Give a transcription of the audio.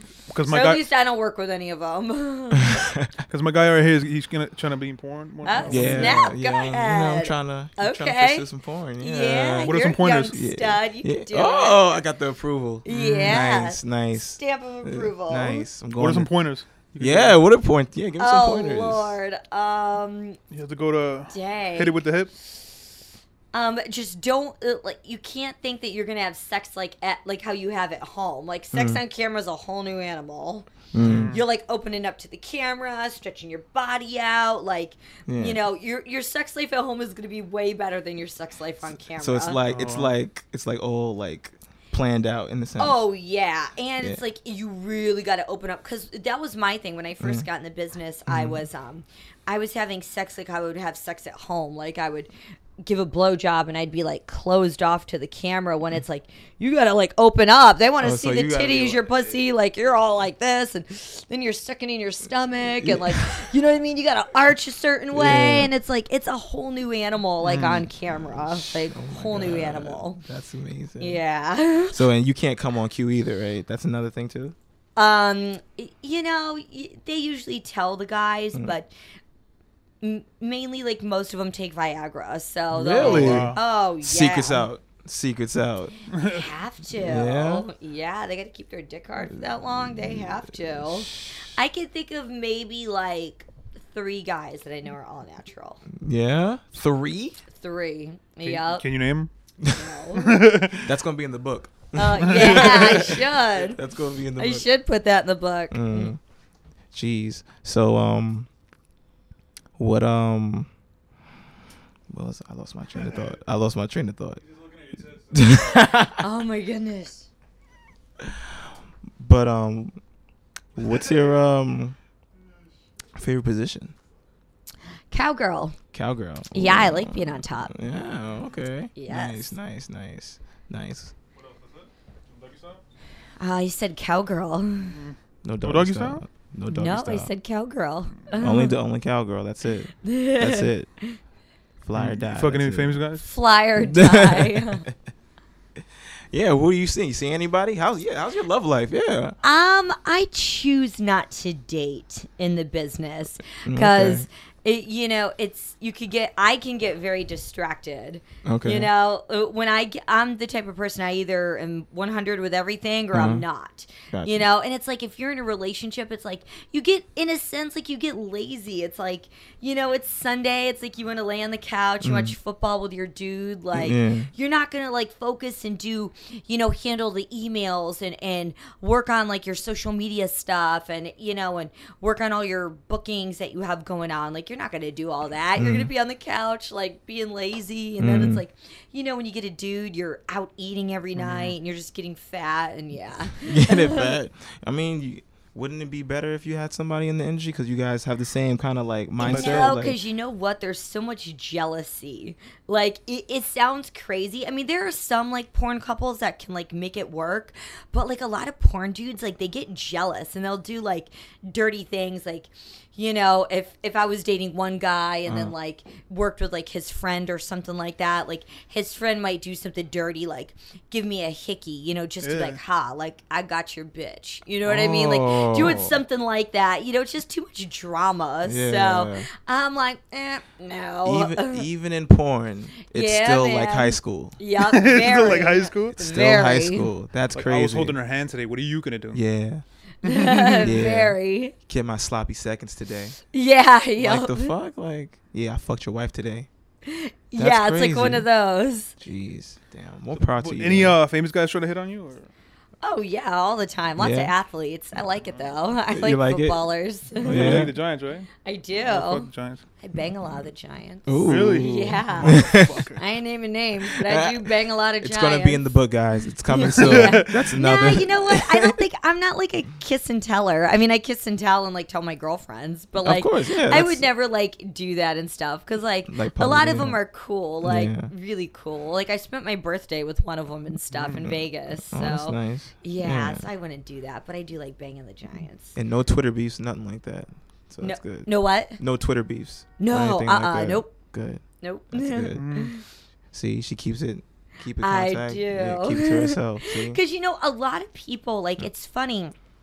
Because so my, at guy, least I don't work with any of them. cause my guy right here, is, he's gonna, trying to be in porn. more than Oh, anything. Yeah, Snap, go you know, you know, I'm ahead. trying to, I'm trying to Okay. fish through some porn. Yeah. yeah, What are you're some a young pointers? stud. Yeah. You Yeah. can do oh, it. I got the approval. Yeah. Nice, nice. Stamp of Uh, approval. Nice. I'm going What are some to- pointers? You can Yeah, what a point. Yeah, give me some Oh pointers. Lord. Um. You have to go to Dang. hit it with the hip. Um, just don't uh, like you can't think that you're gonna have sex like at like how you have at home. Like sex Mm. on camera is a whole new animal. You're like opening up to the camera, stretching your body out. Like Yeah. you know your your sex life at home is gonna be way better than your sex life on camera. So it's like it's like it's like all like planned out in the sense. Oh yeah, and it's Yeah. like you really got to open up because that was my thing when I 1st Mm-hmm. got in the business. I was um, I was having sex like I would have sex at home. Like I would give a blowjob and I'd be like closed off to the camera when it's like you got to like open up. They want to Oh, see so the you gotta be, titties, like- your pussy. Like you're all like this, and then you're sticking in your stomach and like you know what I mean. You got to arch a certain way, Yeah. Mm. and it's like it's a whole new animal like on camera, like Oh whole new animal. That's amazing. Oh, Yeah. So and you can't come on cue either, right? That's another thing too. Um, y- you know, y- they usually tell the guys, but m- mainly like most of them take Viagra. So they'll- Really? Wow. Oh yeah. Secrets out. Secrets out. They have to. Yeah? Yeah. they got to keep their dick hard for that long. They have to. I can think of maybe like three guys that I know are all natural. Yeah. Three. Three. Yep. Can you name no. That's gonna be in the book. Uh, yeah, I should. That's gonna be in the I book. should put that in the book. Jeez. So um, what um, what was I lost my train of thought. I lost my train of thought. Oh my goodness. But um, what's your um favorite position? Cowgirl. Cowgirl. Yeah, I like being on top. Mm. Yeah. Okay. Yes. Nice. Nice. Nice. Nice. him? Uh, you said cowgirl. No doggy, doggy style. style? No doggy no, uh-huh. style. Mm. I said cowgirl. only the only cowgirl. That's it. That's it. Fly or die. Fucking any that's it. famous guys? Fly or die. Yeah. Who do you see? You see anybody? How's yeah? How's your love life? Yeah. Mm, um, I choose not to date in the business because it, you know, it's you could get. I can get very distracted. Okay. You know, uh, when I g- I'm the type of person I either am 100 with everything or I'm not. Uh-huh. Gotcha. You know, and it's like if you're in a relationship, it's like you get in a sense like you get lazy. It's like you know, it's Sunday. It's like you want to lay on the couch, and Mm. watch football with your dude. Like Yeah. you're not gonna like focus and do you know handle the emails and and work on like your social media stuff and you know and work on all your bookings that you have going on like you're not gonna do all that you're gonna be on the couch like being lazy and then it's like you know when you get a dude you're out eating every night and you're just getting fat and yeah Get it back. I mean, you, wouldn't it be better if you had somebody in the industry because you guys have the same kind of like mindset? No, like- because you know what? There's so much jealousy. Like it, it sounds crazy. I mean, there are some like porn couples that can like make it work, but like a lot of porn dudes, like they get jealous and they'll do like dirty things. Like, you know, if if I was dating one guy and Mm. then like worked with like his friend or something like that, like his friend might do something dirty, like give me a hickey, you know, just to be Yeah. like ha, like I got your bitch. You know what I mean? Like doing Oh. something like that. You know, it's just too much drama. Yeah. So I'm like, eh, no. even e-, even in porn, it's uh, Yeah, still like man. high school. yeah, It's very. still like high school. It's still high Very. school. That's Like crazy. I was holding her hand today. What are you gonna do? Yeah, Very. get my sloppy seconds today. Yeah. Yeah. Like the fuck? Like yeah, I fucked your wife today. That's yeah, it's like one crazy. of those. Jeez, damn. More proud Well, to you. any man. uh, famous guys try to hit on you? Or? Oh yeah, all the time. Lots Yeah. of athletes. I like it though. I You like, like it? footballers. Oh, Yeah. yeah. like the Giants, right? I Fuck the do. Giants. I bang a lot of the Giants. Ooh. Really? Yeah. Fucker. I ain't naming names, but I do bang a lot of It's Giants. gonna be in the book, guys. It's coming soon. Yeah. That's No, another. you know what? I don't think I'm not like a kiss and teller. I mean, I kiss and tell and like tell my girlfriends, but like, course, yeah, I that's- would never like do that and stuff because like, Like a lot publicly, of them yeah. are cool, like Yeah. really cool. Like I spent my birthday with one of them and stuff in Vegas, so Oh, that's nice. yeah, Yeah. so I wouldn't do that, but I do like banging the Giants. And no Twitter beefs, nothing like that. So No, that's good. no, what? No Twitter beefs. or No, anything uh-uh, that. nope. Good. Nope. That's good. See, she keeps it. Keep it I contact. yeah, do. keep it to herself. See? Because you know, a lot of people like it's funny.